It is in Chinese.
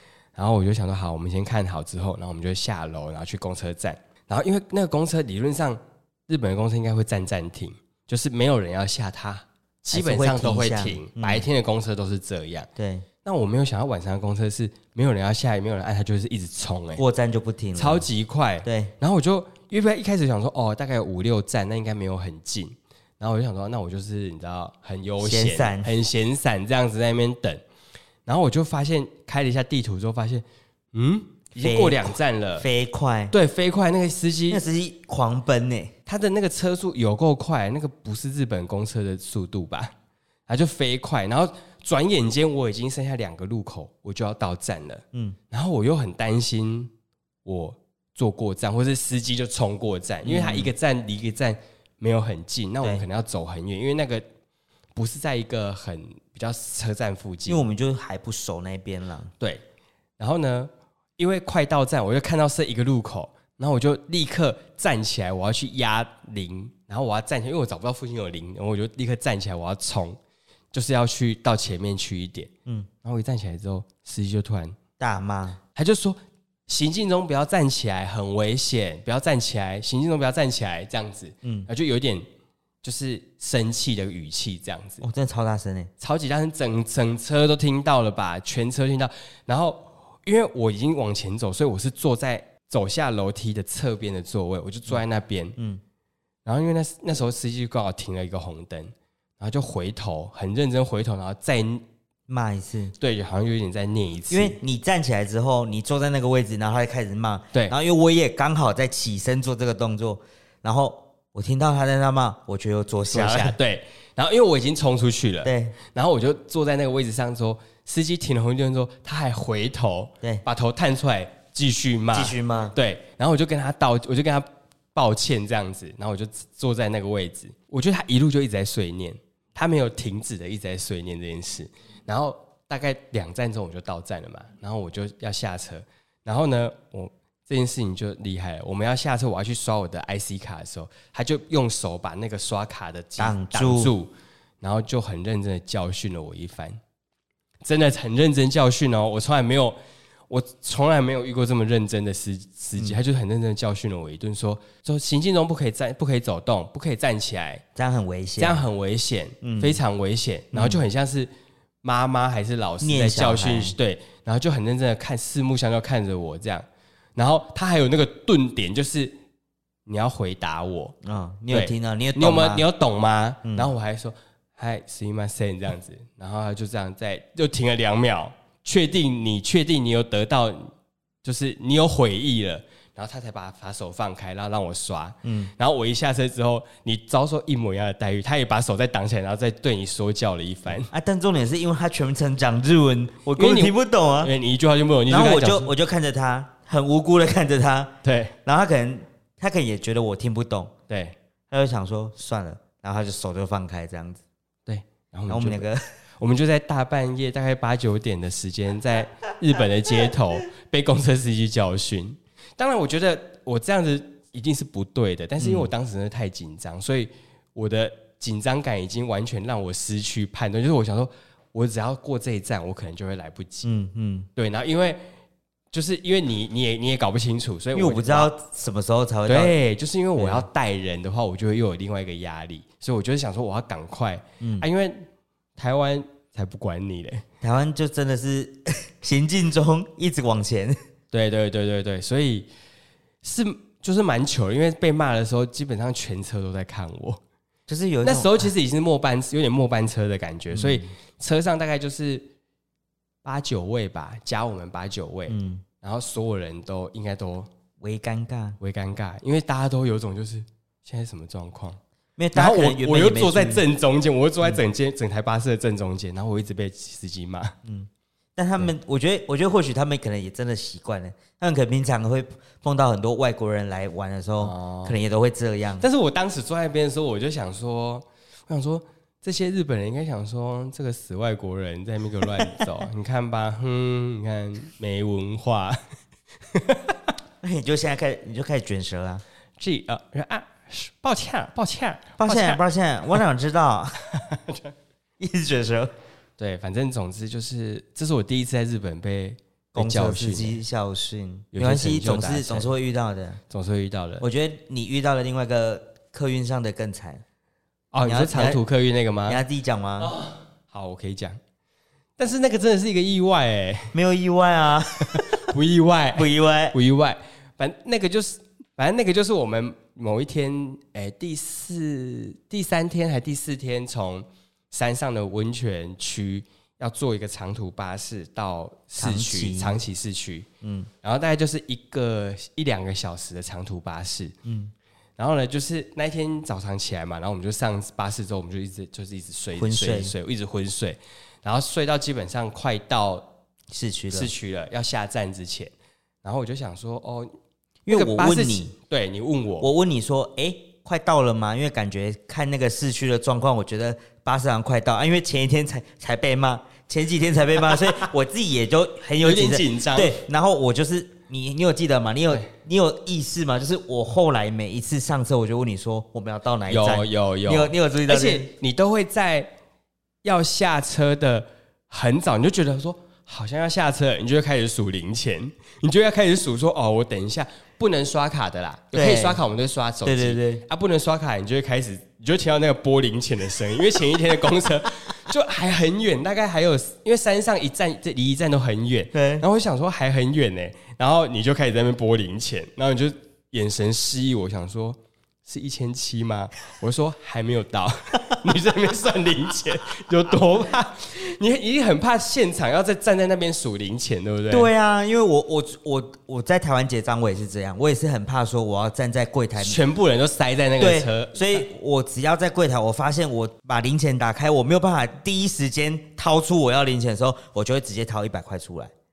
然后我就想说，好，我们先看好之后，然后我们就下楼，然后去公车站，然后因为那个公车理论上日本的公车应该会站站停，就是没有人要下它，基本上都哦会还是会停停一，下嗯白天的公车都是这样。对，那我没有想到晚上的公车是没有人要下，也没有人按，它就是一直冲、欸，过站就不停了，超级快，对，然后我就因为一开始想说，哦，大概有五六站，那应该没有很近。然后我就想说，那我就是你知道，很悠闲闲，散很闲散这样子在那边等。然后我就发现开了一下地图之后，发现，嗯，已经过两站了。飞快，对，飞快那个司那机，司机狂奔呢、他的那个车速有够快，那个不是日本公车的速度吧？他就飞快，然后转眼间我已经剩下两个路口，我就要到站了。嗯，然后我又很担心我坐过站，或是司机就冲过站，因为他一个站离一个站没有很近，那我们对可能要走很远，因为那个不是在一个很比较车站附因近为，我们就还不熟那边啦。对，然后呢，因为快到站，我就看到是一个路口，然后我就立刻站起来，我要去压铃，然后我要站起来，因为我找不到附近有铃，然后我就立刻站起来，我要冲，就是要去到前面去一点。嗯嗯，然后我一站起来之后，司机就突然大妈，他就说。行进中不要站起来，很危险！不要站起来，行进中不要站起来，这样子，嗯，然后就有点就是生气的语气，这样子。我、真的超大声哎！超级大声，整整车都听到了吧，全车听到。然后因为我已经往前走，所以我是坐在走下楼梯的侧边的座位，我就坐在那边。嗯嗯，然后因为那那时候司机刚好停了一个红灯，然后就回头很认真回头，然后再骂一次，对，好像有点再念一次，因为你站起来之后，你坐在那个位置，然后他就开始骂。对然后因为我也刚好在起身做这个动作，然后我听到他在那骂，我就又坐坐下下了。对。然后因为我已经冲出去了， 对然后我就坐在那个位置上之后，司机停了红绿灯之后，他还回头对，把头探出来继续骂，继续骂。对，然后我就跟他道，我就跟他抱歉这样子，然后我就坐在那个位置。我觉得他一路就一直在碎念，他没有停止的一直在碎念这件事。然后大概两站之后我就到站了嘛，然后我就要下车，然后呢，我这件事情就厉害了。我们要下车，我要去刷我的 IC 卡的时候，他就用手把那个刷卡的机挡住挡住，然后就很认真的教训了我一番，真的很认真教训哦。我从来没有，我从来没有遇过这么认真的司司嗯机，他就很认真的教训了我一顿，说说行进中不可以站，不可以走动，不可以站起来，这样很危这险。嗯样很危险，非常危险。然后就很像是妈妈还是老师在念小教训孩，对，然后就很认真的看，四目相交看着我这样。然后他还有那个顿点，就是你要回答我，嗯，你有对听到？你有你有懂没吗？嗯有你有懂吗？然后我还说嗨 s e e my s a n 这样子，然后他就这样在又停了两秒，确定你确定你有得到，就是你有悔意了。然后他才把把手放开，然后让我刷。嗯，然后我一下车之后，你遭受一模一样的待遇，他也把手再挡起来，然后再对你说教了一番，啊，但重点是因为他全程讲日文，我根因为本你听不懂啊因。为你一句话就没哎有，你然后我跟他就讲说我就看着他，很无辜的看着他，对然后他可能他可能也觉得我听不懂，对他就想说算了，然后他就手就放开这样子。对，然后然后我们我嗯们就两个我们就在大半夜，大概八九点的时间，在日本的街 头被公车司机教训。当然，我觉得我这样子一定是不对的，但是因为我当时真的太紧张，所以我的紧张感已经完全让我失去判断。就是我想说，我只要过这一站，我可能就会来不及。 嗯嗯，对，然后因为就是因为你你也你也搞不清楚，所以因为我不知道什么时候才会到。对，就是因为我要带人的话，我就会又有另外一个压力，所以我就是想说我要赶快、嗯啊，因为台湾才不管你嘞。台湾就真的是 行进中一直往前，对对对对对，所以是就是蛮糗的，因为被骂的时候，基本上全车都在看我。就是有一那种嗯时候其实已经是末班，有点末班车的感觉，所以车上大概就是八九位吧，加我们八九位，嗯，然后所有人都应该都微尴尬，为尴尬，因为大家都有种就是现在什么状况。因为然大后家我可能原本我也又没坐在注意，嗯正中间，我又坐在整间、整台巴士的正中间，然后我一直被司机骂。但他们我觉得我觉得或许他们可能也真的习惯了，他们可能平常会碰到很多外国人来玩的时候，哦可能也都会这样。但是我当时坐在那边的时候，我就想说，我想说这些日本人应该想说，这个死外国人在那边给我乱走， 你看吧，哼，你看没文化，那你就现在开始你就开始卷舌啦。这呃啊，是抱歉，抱歉，啊抱歉，啊抱歉，我想知 道，一直卷舌，对，反正总之就是，这是我第一次在日本被被公教车司训，机校训，有些没关系，成就总达是成总是会遇到的。总是会遇到的。我觉得你遇到了另外一个客运上的更惨，哦，你你要说长途客运那个你吗？要自己讲吗？好，我可以讲，但是那个真的是一个意外，哎，没有意外啊，不意外，不意外。不意外。反正那个就是，反正那个就是我们某一天，哎、第四、第三天还第四天，从山上的温泉区要坐一个长途巴士到市长区崎长崎市区，嗯嗯，然后大概就是一个一两个小时的长途巴士，嗯。然后呢，就是那一天早上起来嘛，然后我们就上巴士之后，我们就一直就是一直睡，昏睡，睡一直睡，一直昏睡，然后睡到基本上快到市区的市，区了，要下站之前，然后我就想说，哦，因为那个我巴士问起你，，对你问我，我问你说，哎，快到了吗？因为感觉看那个市区的状况，我觉得巴士好像快到啊。因为前一天才才被骂， 前几天才被骂，所以我自己也就很有有点紧张。紧张。对，然后我就是你，你有记得吗？你有你有意识吗？就是我后来每一次上车，我就问你说我们要到哪一站？有有有，你有你有注意到而这个？且你都会在要下车的很早，你就觉得说好像要下车了，你就会开始数零钱，你就要开始数说哦，我等一下不能刷卡的啦，有对可以刷卡我们都刷手机，对对对啊，不能刷卡你就会开始，你就会听到那个拨零钱的声音，因为前一天的公车 就还很远，大概还有因为山上一站这离一站都很远，对然后我想说还很远呢，然后你就开始在那边拨零钱，然后你就眼神示意我想说是一千七吗？我说还没有到， 你在那边算零钱有多怕？你一定很怕现场要再站在那边数零钱，对不对？，对啊，因为我我我我在台湾结账，我也是这样，我也是很怕说我要站在柜台。全部人都塞在那个车对，，所以我只要在柜台，我发现我把零钱打开，我没有办法第一时间掏出我要零钱的时候，我就会直接掏一百块出来。